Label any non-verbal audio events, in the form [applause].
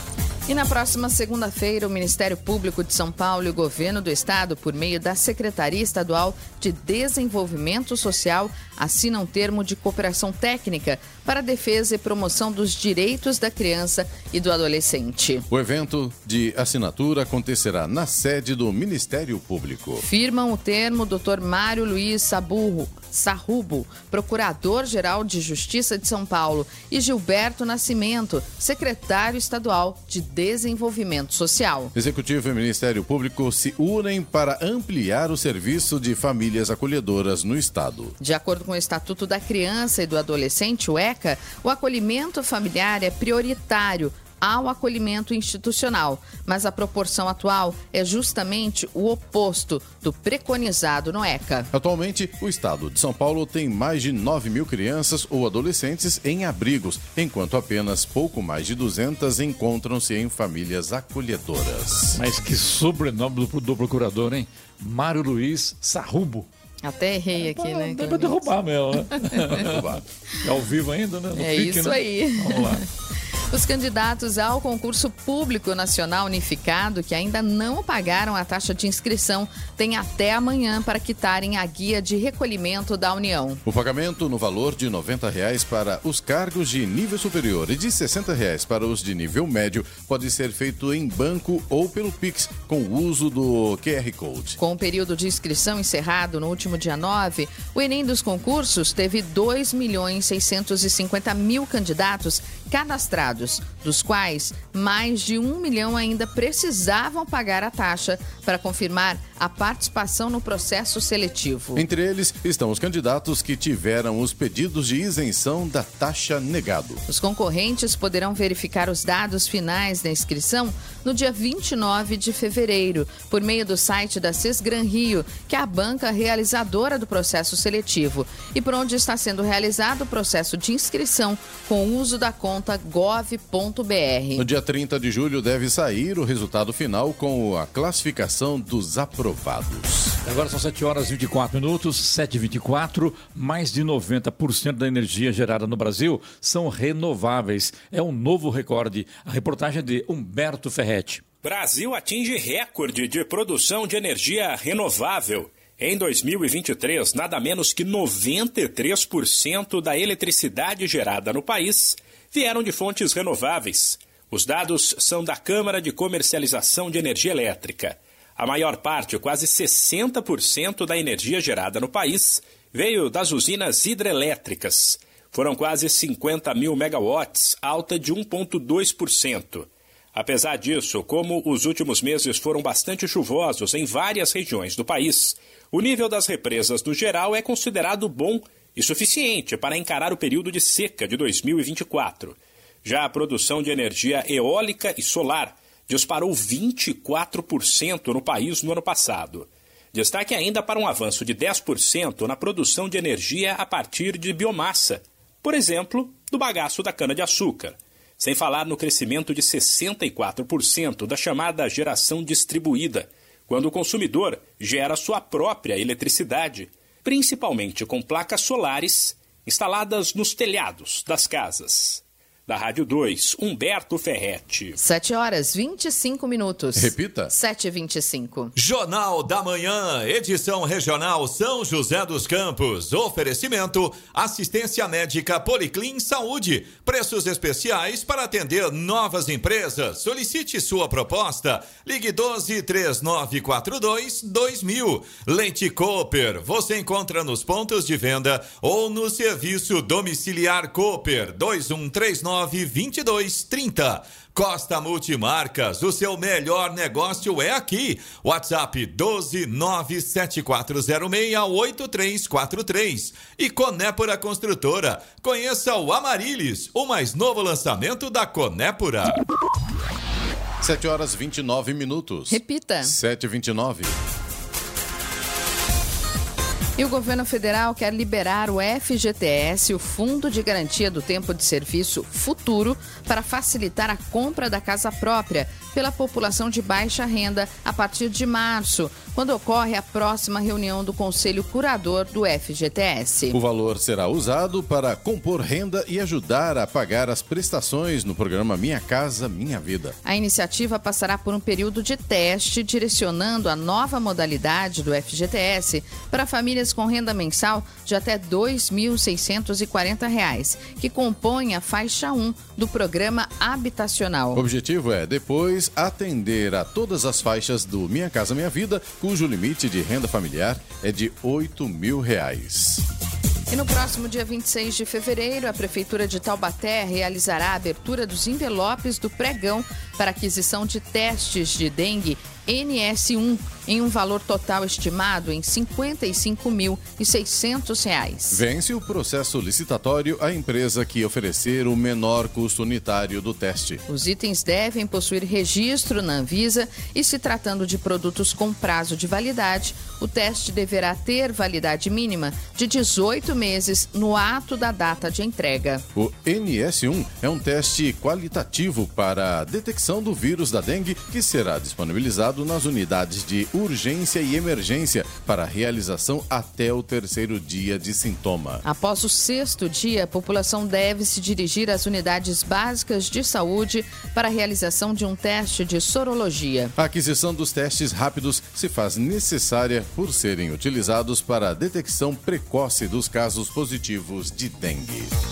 E na próxima segunda-feira, o Ministério Público de São Paulo e o Governo do Estado, por meio da Secretaria Estadual de Desenvolvimento Social, assinam um termo de cooperação técnica para a defesa e promoção dos direitos da criança e do adolescente. O evento de assinatura acontecerá na sede do Ministério Público. Firmam o termo Dr. Mário Luiz Saburro, Sarrubo, Procurador-Geral de Justiça de São Paulo, e Gilberto Nascimento, Secretário Estadual de Desenvolvimento Social. Executivo e Ministério Público se unem para ampliar o serviço de famílias acolhedoras no Estado. De acordo com o Estatuto da Criança e do Adolescente, o ECA, o acolhimento familiar é prioritário ao acolhimento institucional, mas a proporção atual é justamente o oposto do preconizado no ECA. Atualmente, o estado de São Paulo tem mais de 9 mil crianças ou adolescentes em abrigos, enquanto apenas pouco mais de 200 encontram-se em famílias acolhedoras. Mas que sobrenome do, do procurador, hein? Mário Luiz Sarrubo. Até errei aqui, né? Dá pra derrubar mesmo, né? [laughs] é ao vivo ainda, né? No é pique, isso né? aí. Vamos lá. [laughs] Os candidatos ao concurso público nacional unificado que ainda não pagaram a taxa de inscrição têm até amanhã para quitarem a guia de recolhimento da União. O pagamento no valor de 90 reais para os cargos de nível superior e de 60 reais para os de nível médio pode ser feito em banco ou pelo Pix com o uso do QR Code. Com o período de inscrição encerrado no último dia 9, o Enem dos concursos teve 2 milhões 650 mil candidatos cadastrados, dos quais mais de um milhão ainda precisavam pagar a taxa para confirmar a participação no processo seletivo. Entre eles estão os candidatos que tiveram os pedidos de isenção da taxa negado. Os concorrentes poderão verificar os dados finais da inscrição no dia 29 de fevereiro, por meio do site da Sesgran Rio, que é a banca realizadora do processo seletivo, e por onde está sendo realizado o processo de inscrição com o uso da conta gov.br. No dia 30 de julho deve sair o resultado final com a classificação dos aprovados. Agora são 7 horas e 24 minutos, 7 e 24 mais de 90% da energia gerada no Brasil são renováveis. É um novo recorde. A reportagem é de Humberto Ferretti. Brasil atinge recorde de produção de energia renovável. Em 2023, nada menos que 93% da eletricidade gerada no país vieram de fontes renováveis. Os dados são da Câmara de Comercialização de Energia Elétrica. A maior parte, quase 60% da energia gerada no país, veio das usinas hidrelétricas. Foram quase 50 mil megawatts, alta de 1,2%. Apesar disso, como os últimos meses foram bastante chuvosos em várias regiões do país, o nível das represas no geral é considerado bom e suficiente para encarar o período de seca de 2024. Já a produção de energia eólica e solar disparou 24% no país no ano passado. Destaque ainda para um avanço de 10% na produção de energia a partir de biomassa, por exemplo, do bagaço da cana-de-açúcar, sem falar no crescimento de 64% da chamada geração distribuída, quando o consumidor gera sua própria eletricidade, principalmente com placas solares instaladas nos telhados das casas. Da Rádio 2, Humberto Ferretti. 7 horas 25 minutos. Repita. 7 e 25 Jornal da Manhã, edição regional São José dos Campos. Oferecimento: assistência médica Policlin Saúde. Preços especiais para atender novas empresas. Solicite sua proposta. Ligue 12 3942 2000. Leite Cooper. Você encontra nos pontos de venda ou no serviço domiciliar Cooper 2139 2230. Costa Multimarcas, o seu melhor negócio é aqui. WhatsApp 12974068343. E Conépora Construtora. Conheça o Amarilis, o mais novo lançamento da Conépora. 7 horas 29 minutos. Repita. 7 e 29 o governo federal quer liberar o FGTS, o Fundo de Garantia do Tempo de Serviço Futuro, para facilitar a compra da casa própria pela população de baixa renda a partir de março, quando ocorre a próxima reunião do Conselho Curador do FGTS. O valor será usado para compor renda e ajudar a pagar as prestações no programa Minha Casa Minha Vida. A iniciativa passará por um período de teste, direcionando a nova modalidade do FGTS para famílias com renda mensal de até R$ 2.640, que compõem a faixa 1 do programa habitacional. O objetivo é, depois, atender a todas as faixas do Minha Casa Minha Vida, cujo limite de renda familiar é de R$ reais. E no próximo dia 26 de fevereiro, a Prefeitura de Taubaté realizará a abertura dos envelopes do pregão para aquisição de testes de dengue NS1 em um valor total estimado em R$ 55.600. Vence o processo licitatório a empresa que oferecer o menor custo unitário do teste. Os itens devem possuir registro na Anvisa e, se tratando de produtos com prazo de validade, o teste deverá ter validade mínima de 18 meses no ato da data de entrega. O NS1 é um teste qualitativo para a detecção do vírus da dengue que será disponibilizado nas unidades de urgência e emergência para realização até o terceiro dia de sintoma. Após o sexto dia, a população deve se dirigir às unidades básicas de saúde para a realização de um teste de sorologia. A aquisição dos testes rápidos se faz necessária por serem utilizados para a detecção precoce dos casos positivos de dengue.